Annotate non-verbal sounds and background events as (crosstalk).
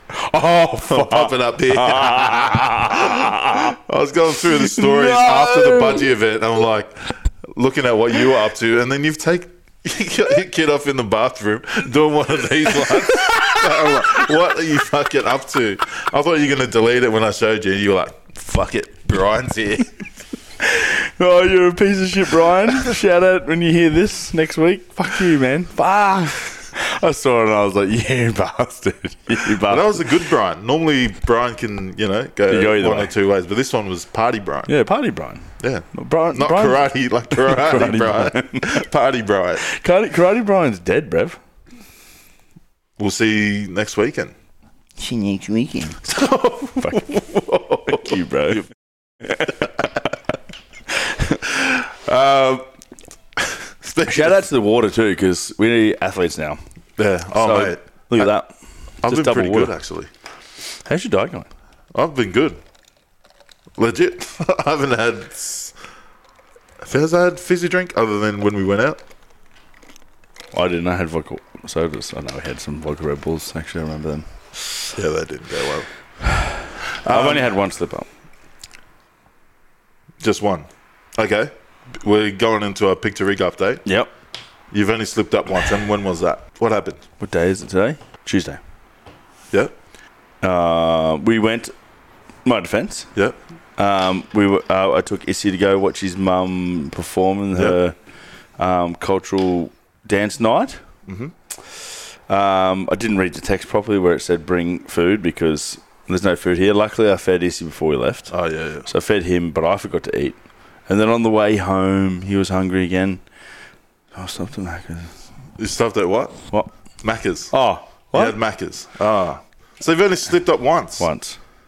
oh (laughs) fuck. popping up here. I was going through the stories No. after the budgie event. I'm like, looking at what you were up to, and then you've taken (laughs) you got your kid off in the bathroom doing one of these ones. (laughs) I'm like, what are you fucking up to? I thought you were going to delete it when I showed you, and you were like, fuck it, Brian's here. Oh, you're a piece of shit, Brian. Shout out when you hear this next week. Fuck you, man. Fuck. I saw it and I was like, yeah, (laughs) bastard. You But that bastard. was a good Brian. Normally, Brian can, you know, go, You go either one way. or two ways, but this one was party Brian. Yeah, party, Brian. Yeah. Brian- Not Brian- karate, like (laughs) karate, Karate Brian. (laughs) party Brian. Karate, Karate Brian's dead, bruv. We'll see you next weekend. (laughs) See you next weekend. Fuck (laughs) you, bro. Shout out to the water, too, because we're athletes now. Yeah. Oh, So, mate. Look at that. I've Just been double pretty water. good, actually. How's your diet going? I've been good. Legit. (laughs) I haven't had. s- Has I had fizzy drink other than when we went out? I didn't. I had vodka sodas. I know I had some vodka Red Bulls. Actually, I remember them. Yeah, that didn't go well. I've only had one slip up. Just one. Okay. We're going into a picture rig update. Yep. You've only slipped up once, and when was that? What happened? What day is it today? Tuesday. Yeah. Uh, we went. My defence. Yeah. Um, we were, uh, I took Issy to go watch his mum perform in her um, cultural dance night. Mm-hmm. Um, I didn't read the text properly where it said bring food because there's no food here. Luckily, I fed Issy before we left. Oh, yeah, yeah. So I fed him, but I forgot to eat. And then on the way home, he was hungry again. Oh, something like You stuffed at what? What? Macca's. Oh, You what? had Macca's. Ah. So you've only slipped up once. Once.